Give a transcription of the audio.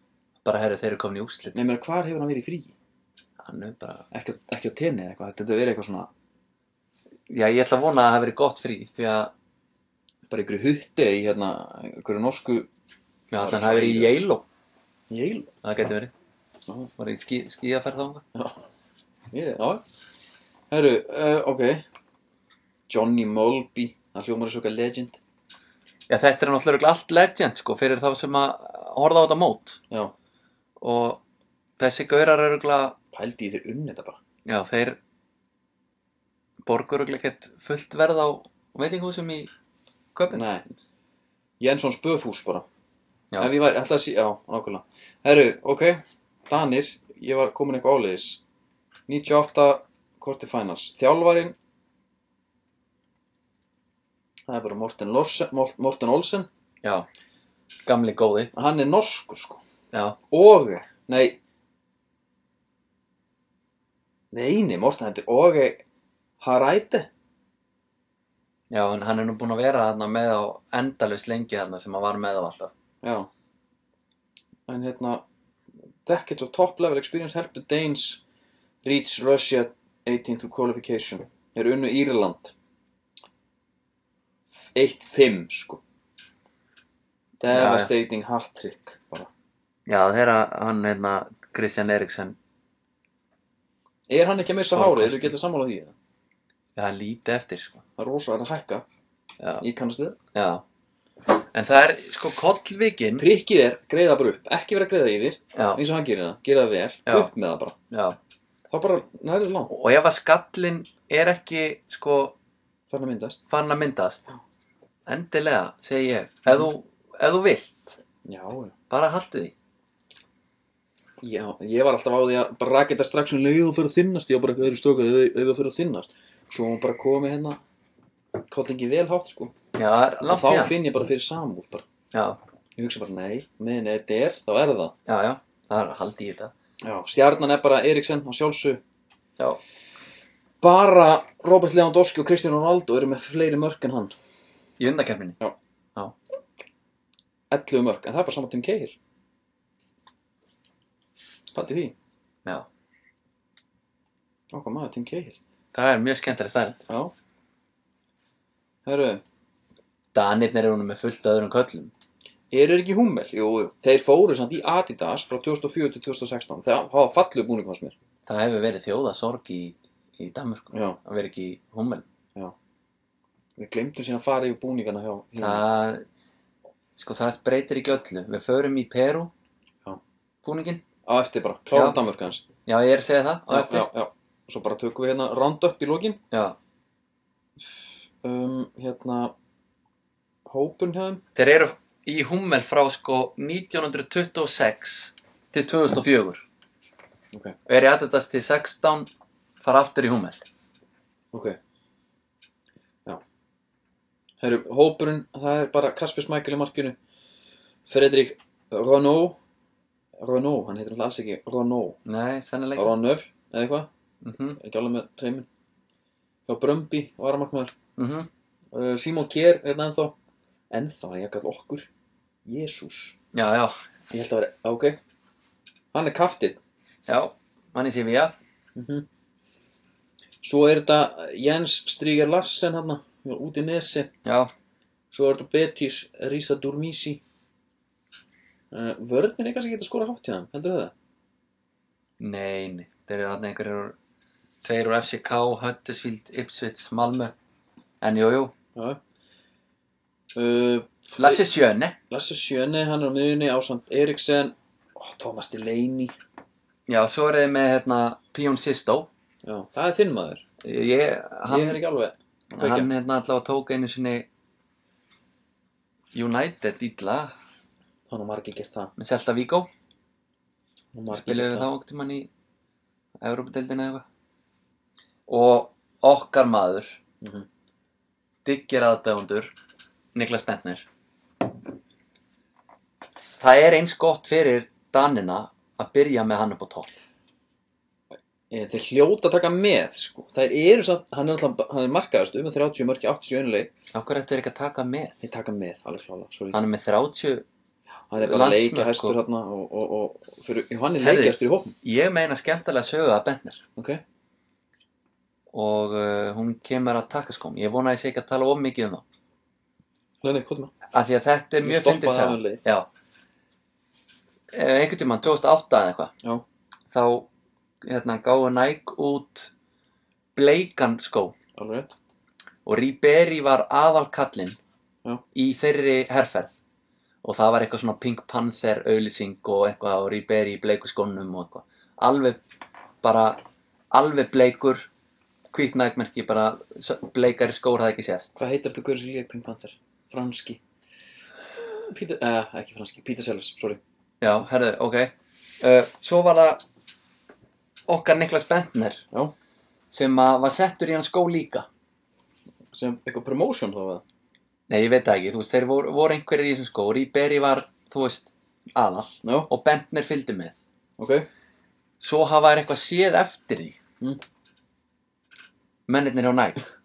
Bara herru, þeir eru komin í úrslit. Nei, mér, hvar hefur hann verið í fríi? Hann er bara... ekki, á- ekki á tenni eða eitthvað, þetta verið eitthvað svona Já, ég ætla að vona að það hafi verið gott frí því að bara einhverju hutti í hérna, einhverju norsku Já, þannig að það hafi verið í Yale Jél Það geti verið. Já. Var í skí, skíaferð þá? Já, herru, uh, ok Johnny Mulby, það hljómar er svo eitthvað legend Já, þetta er náttúrulega örugglega allt legend, sko, fyrir þá sem að horfa á þetta mót. Já, og þessi gaurar öruglega Pældi í þeir unni þetta bara. Já, þeir borgur örugglega ekkert fullt verð á veitinghúsum í köpinn. Nei. Jensson Spöfús bara. Já. Ef ég var, ætla að sí, já, nákvæmlega. Herru, ok, Danir, ég var komin eitthvað áleiðis. 98 korti finals. Þjálfarin, það er bara Morten, Lorsen, Mor- Morten Olsen. Já, gamli góði. Hann er norsku, sko. Já, Og, nei. Nei, nei, Morten, þetta er og Haræti. já, en hann er nú búinn að vera þarna með á endalust lengi þarna sem hann var með á alltaf. Já. En hérna, Decades of Top Level Experience helped the Danes reach Russia 18 through qualification. Er unnu Írland. 1-5, sko. Devastating hat-trick, bara. Já, þeirra hann hérna Christian Eriksen, Er hann ekki að missa hárið? Stórkostlegt. Eru getið sammála því? eða? já, hann lítið eftir sko. Það er rosa að hækka. Já. Ég kannast þið. Já. En það er sko kollvikinn. Prikkið er greiða bara upp. Ekki vera að greiða yfir, Já, eins og hann gerir það. Gera það vel, Já. upp með það bara. já. Það bara nærið langt. Og ef að skallinn er ekki sko Þannig að myndast. farin að myndast, endilega, segi ég, ef þú, ef þú vilt, Já, já. bara haltu því. Já, ég var alltaf á því að bara raketa strax um leið og fyrir að þynnast, ég var bara eitthvað öðru stöku leið og fyrir að þynnast, svo hún bara komið hérna kollingi vel hátt sko Já, það er og langt þá síðan. finn ég bara fyrir samúð bara, Já, ég hugsa bara nei, meðan þetta er, þá er það já, já, það er að halda í þetta. Já, stjarnan er bara Eriksen á sjálfsög Já, bara Robert Lewandowski og Cristiano Ronaldo eru með fleiri mörk en hann í undakeppninni. 11 mörk, en það er bara saman tím keir Paldi því, Já, okkar maður tím keir það er mjög skemmtileg stærnt. Já Herru, Danirnir eru nú með fullt af öðrum köllum. Eru þeir ekki húmmel? Jú, jú. þeir fóru samt í Adidas frá 2004 til 2016. Það hafa fallu búningum hans mér. Það hefur verið þjóðasorg í, í Danmörku. Já. Það verið ekki í hummel. Við glemtum síðan að fara yfir búningana hjá hinn. Það, sko, það breytir ekki öllu. Við förum í Peru. Já. Búningin. Á eftir bara, klára Já. Danmörk hans. Já, ég er að segja það á eftir. Já, já, já. Svo bara tökum við hérna roundup í lokin. Já. Um, hérna, hópun hjá þeim. Þeir eru í hummel frá sko 1926 til 2004. Ok. Og eru í aðeitast til 16, fara aftur í hummel. Ok. Já. Herru, hópurinn, það er bara Kasper Smækjel í markinu. Fredrik Renault. Renault, hann heitir alltaf alls ekki Renault. Nei, sennilega. ekki. Renault, eða eitthvað. Mhm. er ekki alveg með treymin hjá Brömbi, varamarkmaður mhm. uh, Simon Kjær er það ennþá ennþá, ég kall okkur Jésús, Já, já, ég held að vera, ok hann er kaftið já, manni sé við, já. svo er þetta Jens Stryger Larsen hann, út í nesi Já, svo er þetta Betis Risa Durmisi uh, vörðin er kannski ekki að skora hátt í hann, heldur það nei, nei, þeir eru þarna einhverjir úr, tveir úr FCK, Höntusvíld, Ipsvits, Malmö, en jú, jú, já uh, Lasse Sjöne, Lasse Sjöne, hann er á miðunni ásand Eriksen, oh, Thomas Delaney já, svo er þeir með, hérna, Píón Sistó, já, það er þinn maður ég, hann, ég er ekki alveg að kveikja. hann, hérna, allavega tók einu sinni United ítla, hann og margir gert það með Selta Víkó, Hann og margir spiluðu gert þá það okkur mann í Európa-deildinu eða eitthvað, og okkar maður, Mhm. diggir aðdæfundur Niklas Bentner Það er eins gott fyrir Danina að byrja með hann upp á topp Eh, þeir hljóta að taka með sko. þær eru samt, hann er, alltaf, hann er markaðast um 30 mörki 80 önuleg Akkur ættu er ekki að taka með þeir taka með, alveg klála sorry. Hann er með 30 hann er bara landsmörk, leikja sko. hæstur hérna og, og, og, og fyrir, jú, hann er Herri. leikja hæstur í hópum Ég meina skemmtilega sögu að Bentner okay? og uh, hún kemur að taka skóm Ég vona að ég sé ekki að tala of mikið um það nei, nei, hvað með Af því að þetta er Ég mjög stoppaði fyndið hann saga leið. Já Eh, Einhvern tímann 2008 eða eitthvað já, þá hérna, gáðu Nike út bleikan skó alveg rétt og Ribéry var aðalkallinn Já. í þeirri herferð og það var eitthvað svona Pink Panther auðlýsing og eitthvað og Ribery í bleiku skónum og eitthvað alveg bara alveg bleikur hvítt nægmerki bara s- bleikari skór það ekki sést Hvað heitir þetta gaurið sem lék Pink Panther? Franski. Peter, eh, ekki franski, Peter Sellers, sorry. já, herðu, ok uh, svo var það okkar Niklas Bentner Já, sem að var settur í hann skó líka sem eitthvað promotion þá eða? nei, ég veit það ekki, þú veist, þeir voru, voru einhverjir í þessum skó Ribery var, þú veist, aðal Já, og Bentner fylgdi með ok. svo hafa þær eitthvað séð eftir því Hm? Mm. mennirnir á næg